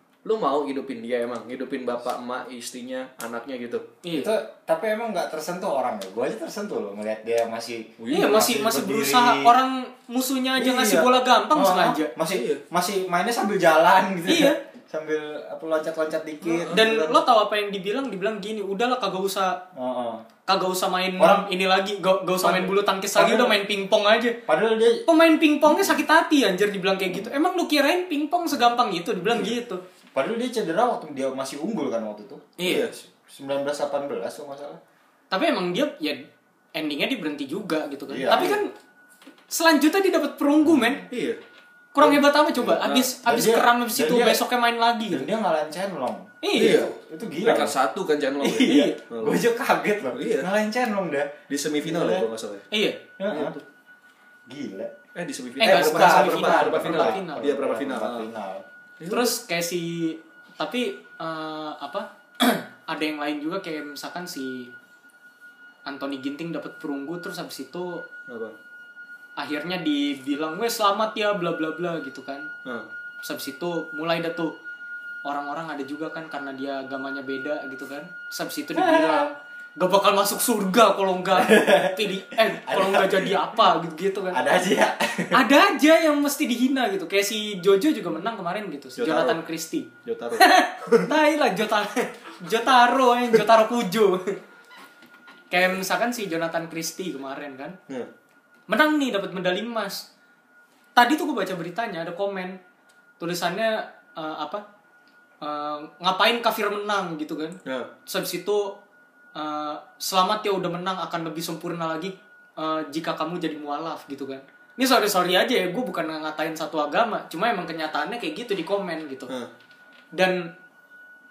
lu mau hidupin dia emang hidupin bapak emak istrinya anaknya gitu Iya. Itu tapi emang nggak tersentuh orang ya. Gue aja tersentuh loh melihat dia masih Iya masih masih berdiri. berusaha orang musunya aja ngasih Iya. bola gampang Oh, sengaja. Masih Iya. masih mainnya sambil jalan gitu. Iya, sambil apa loncat-loncat dikit Dan gitu kan. lo tau apa yang dibilang? Dibilang gini, udahlah kagak usah Heeh. kagak usah main Orang- ini lagi, gak, gak usah main bulu tangkis lagi, Padahal- udah main pingpong aja. padahal dia Pemain pingpongnya Hmm. sakit hati anjir dibilang kayak gitu. Emang lu kirain pingpong segampang gitu? Dibilang Iya. gitu. padahal dia cedera waktu dia masih unggul kan waktu itu Iya. 1918 kalau nggak salah Tapi emang dia ya endingnya diberhenti juga gitu kan. Iya. Tapi kan selanjutnya dia dapat perunggu men. Iya. Kurang hebat apa coba? Abis Iya. dan abis dia- keram abis dan itu dia- besoknya main lagi. dan dia ngalahin Chenlong Iya. itu gila Rekor loh. satu kan Chen Long. iya Hmm. gue aja kaget loh Iya. ngalahin Chenlong dah Di semifinal Iya. ya kalau nggak salah. ya? Iya. Heeh. gila Eh di Eh, semifinal. nggak, nggak, berapa- berapa- semifinal, berapa final? berapa final. Iya berapa final? Perempat final Terus kayak si tapi eh, apa? ada yang lain juga kayak misalkan si Anthony Ginting dapat perunggu terus abis itu Apa? akhirnya dibilang wes selamat ya bla bla bla gitu kan. Nah, Terus habis itu mulai dah tuh orang-orang ada juga kan karena dia agamanya beda gitu kan. Terus habis itu dibilang gak bakal masuk surga kalau enggak pilih eh kalau enggak jadi apa gitu-gitu kan. ada aja ya Ada aja yang mesti dihina gitu. Kayak si Jojo juga menang kemarin gitu. Si Jotaro. Jonathan Christie. Jotaro. Tai Nah, lah Jotaro. Jotaro eh, Jotaro Kujo. Kayak misalkan si Jonathan Christie kemarin kan Nah, menang nih dapat medali emas tadi tuh gue baca beritanya ada komen tulisannya eh, apa Eh, ngapain kafir menang gitu kan nah. Terus habis itu eh, selamat ya udah menang akan lebih sempurna lagi eh, jika kamu jadi mualaf gitu kan ini sorry sorry aja ya gue bukan ngatain satu agama cuma emang kenyataannya kayak gitu di komen gitu Nah. dan